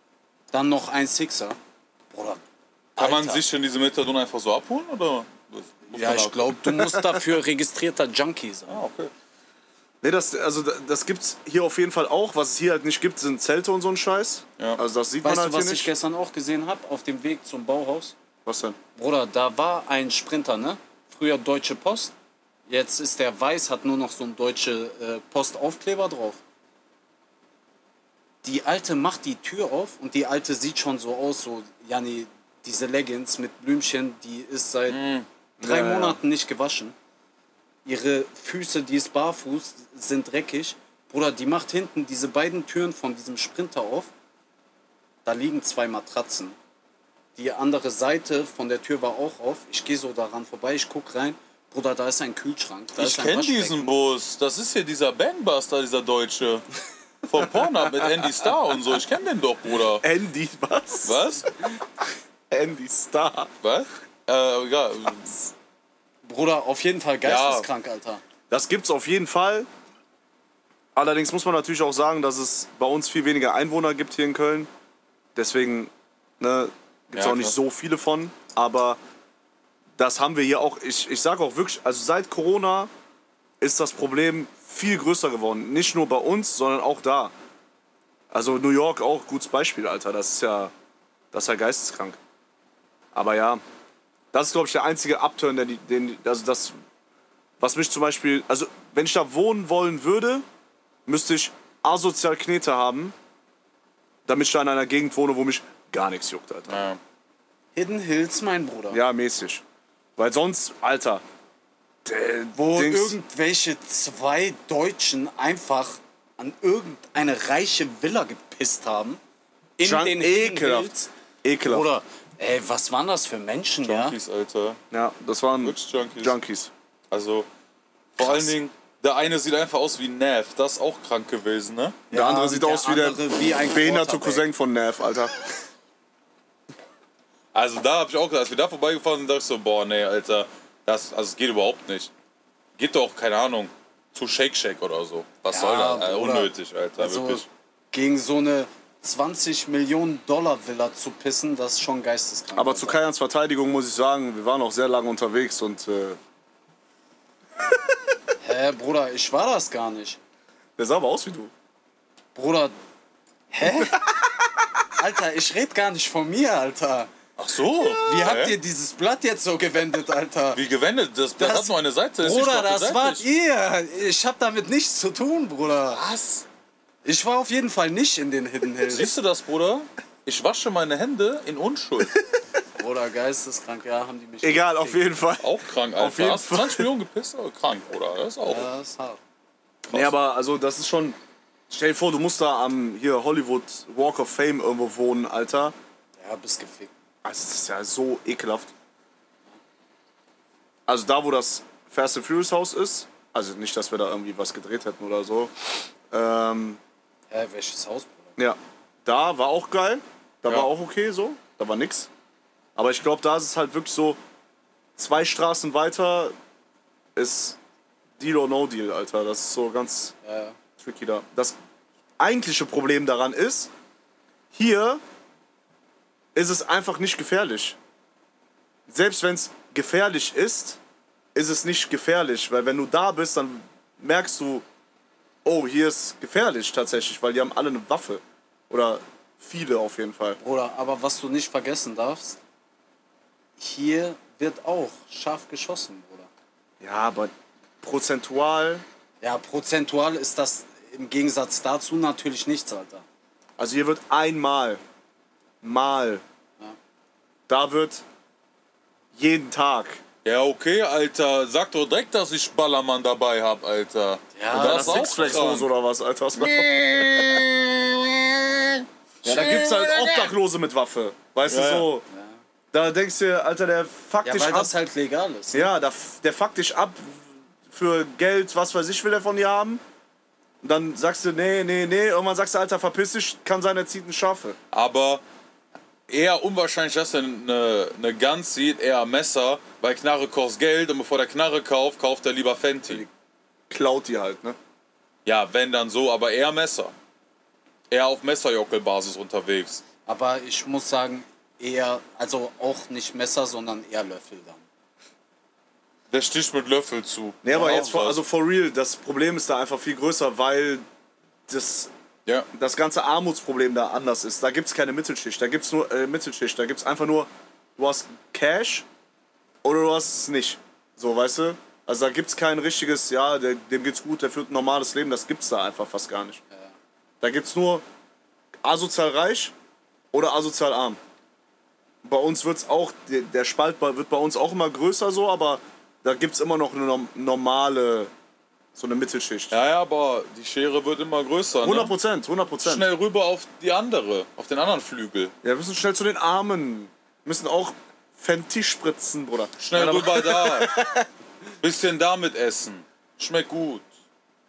dann noch ein Sixer. Bruder. Kann man Alter. sich denn diese Methadon einfach so abholen? Oder? Das muss Ja, man ich ab- glaube, du musst dafür registrierter Junkie sein. Ah, okay. Nee, das, also da- das gibt's hier auf jeden Fall auch. Was es hier halt nicht gibt, sind Zelte und so ein Scheiß. Ja. Also das sieht man Weißt du, halt was hier ich nicht. gestern auch gesehen habe auf dem Weg zum Bauhaus? was denn? Bruder, da war ein Sprinter, ne? Früher Deutsche Post. Jetzt ist der weiß, hat nur noch so einen deutsche äh, Postaufkleber drauf. Die alte macht die Tür auf und die alte sieht schon so aus, so, Jani, diese Leggings mit Blümchen, die ist seit drei Mhm. Ja, ja. Monaten nicht gewaschen. Ihre Füße, die ist barfuß, sind dreckig. Bruder, die macht hinten diese beiden Türen von diesem Sprinter auf. Da liegen zwei Matratzen. Die andere Seite von der Tür war auch auf. Ich gehe so daran vorbei, ich guck rein. Bruder, da ist ein Kühlschrank. Da Ich ist ein kenne Waschbecken. diesen Bus. Das ist hier dieser Bandbuster, dieser Deutsche. Vom Pornhub mit Andy Star und so. Ich kenne den doch, Bruder. Andy, was? Was? Andy Star. Was? Äh, egal. Bruder, auf jeden Fall geisteskrank, Alter. Das gibt's auf jeden Fall. Allerdings muss man natürlich auch sagen, dass es bei uns viel weniger Einwohner gibt hier in Köln. Deswegen ne, gibt es Ja, auch nicht klar. so viele von. Aber das haben wir hier auch. Ich, ich sage auch wirklich, also seit Corona ist das Problem viel größer geworden. Nicht nur bei uns, sondern auch da. Also New York auch gutes Beispiel, Alter. Das ist ja, das ist ja geisteskrank. Aber ja, das ist, glaube ich, der einzige Upturn, der, die- den, also das, was mich zum Beispiel, also wenn ich da wohnen wollen würde, müsste ich asozial Knete haben, damit ich da in einer Gegend wohne, wo mich gar nichts juckt, Alter. Ja. Hidden Hills, mein Bruder. Ja, mäßig. Weil sonst, Alter, d- Äh, Wo Dings- irgendwelche zwei Deutschen einfach an irgendeine reiche Villa gepisst haben in Junk- den ekelhaft. Hills. Ekelhaft. Oder, ey, was waren das für Menschen, ja? Junkies, Alter. Ja, das waren Wirklich Junkies. Junkies. Also, vor allen Dingen, der eine sieht einfach aus wie Nav. Das ist auch krank gewesen, ne? Der andere sieht der aus wie der andere wie ein behinderte Quarterback. Cousin von Nerv, Alter. Also, da habe ich auch gedacht, als wir da vorbeigefahren sind, dachte ich so, boah, nee, Alter. Das, also, es geht überhaupt nicht. Geht doch, keine Ahnung, zu Shake Shack oder so. Was soll das? Äh, Bruder. unnötig, Alter, Also, wirklich. Gegen so eine 20 Millionen Dollar Villa zu pissen, das ist schon geisteskrank. Aber zu Alter. Kayans Verteidigung muss ich sagen, wir waren auch sehr lange unterwegs und äh, Hä, Bruder, ich war das gar nicht. der sah aber aus wie du. Bruder. Hä? Alter, ich red gar nicht von mir, Alter. Ach so. Wie habt Hä? ihr dieses Blatt jetzt so gewendet, Alter? Wie gewendet? Das, das, Das- hat nur eine Seite. ist Bruder, nicht das wart doppelseitig. ihr. Ich hab damit nichts zu tun, Bruder. Was? Ich war auf jeden Fall nicht in den Hidden Hills. Siehst du das, Bruder? Ich wasche meine Hände in Unschuld. Bruder, geisteskrank, ja, haben die mich. Egal, auf jeden Fall. Auch krank, Alter. Auf jeden Hast du 20 Millionen gepisst, aber krank, Bruder. Das ist auch. Ja, das ist hart. Nee, aber also das ist schon. Stell dir vor, du musst da am hier Hollywood Walk of Fame irgendwo wohnen, Alter. Ja, bist gefickt. Also das ist ja so ekelhaft. Also da, wo das Fast and Furious Haus ist, also nicht, dass wir da irgendwie was gedreht hätten oder so. Ähm, Hä, welches Haus, Bruder? ja, da war auch geil. Da Ja. war auch okay so. Da war nix. Aber ich glaube, da ist es halt wirklich so, zwei Straßen weiter ist Deal or No Deal, Alter. Das ist so ganz Ja, ja. tricky da. Das eigentliche Problem daran ist, hier ist es einfach nicht gefährlich. Selbst wenn es gefährlich ist, ist es nicht gefährlich, weil wenn du da bist, dann merkst du, oh, hier ist gefährlich tatsächlich, weil die haben alle eine Waffe. Oder viele auf jeden Fall. Bruder, aber was du nicht vergessen darfst, hier wird auch scharf geschossen, Bruder. Ja, aber prozentual, Ja, prozentual ist das im Gegensatz dazu natürlich nichts, Alter. also hier wird einmal, mal, da wird jeden Tag Ja, okay, Alter. Sag doch direkt, dass ich Ballermann dabei hab, Alter. Ja, Und Das Six Flags Hose oder was, Alter. Was ja, da gibt's halt Obdachlose mit Waffe. Weißt Ja, du ja. so. Da denkst du, dir, Alter, der fuckt Ja, dich weil ab. das halt legal ist. ja, der, der fuckt dich ab für Geld, was weiß ich, will er von dir haben. Und dann sagst du, nee, nee, nee. Irgendwann sagst du, Alter, verpiss dich, kann sein, er zieht einen Schafe. Aber eher unwahrscheinlich, dass er eine, eine Gans sieht, eher ein Messer, weil Knarre kostet Geld und bevor der Knarre kauft, kauft er lieber Fenty. Klaut die halt, ne? Ja, wenn dann so, aber eher Messer. Eher auf Messerjockelbasis unterwegs. Aber ich muss sagen, eher, also auch nicht Messer, sondern eher Löffel dann. Der sticht mit Löffel zu. Nee, aber Ja, jetzt, for, was. also for real, das Problem ist da einfach viel größer, weil das Ja. das ganze Armutsproblem da anders ist. Da gibt es keine Mittelschicht, da gibt es nur äh, Mittelschicht, da gibt es einfach nur, du hast Cash oder du hast es nicht. So, weißt du? Also da gibt es kein richtiges, ja, der, dem geht's gut, der führt ein normales Leben, das gibt's da einfach fast gar nicht. Da gibt's nur asozial reich oder asozial arm. Bei uns wird's auch, der- der Spalt bei- wird bei uns auch immer größer so, aber da gibt's immer noch eine norm- normale, so eine Mittelschicht. ja, ja, aber die Schere wird immer größer. 100 Ne? Prozent, 100 Prozent. Schnell rüber auf die andere, auf den anderen Flügel. Ja, wir müssen schnell zu den Armen. Wir müssen auch Fenty spritzen, Bruder. Schnell rüber da. Bisschen damit essen. Schmeckt gut.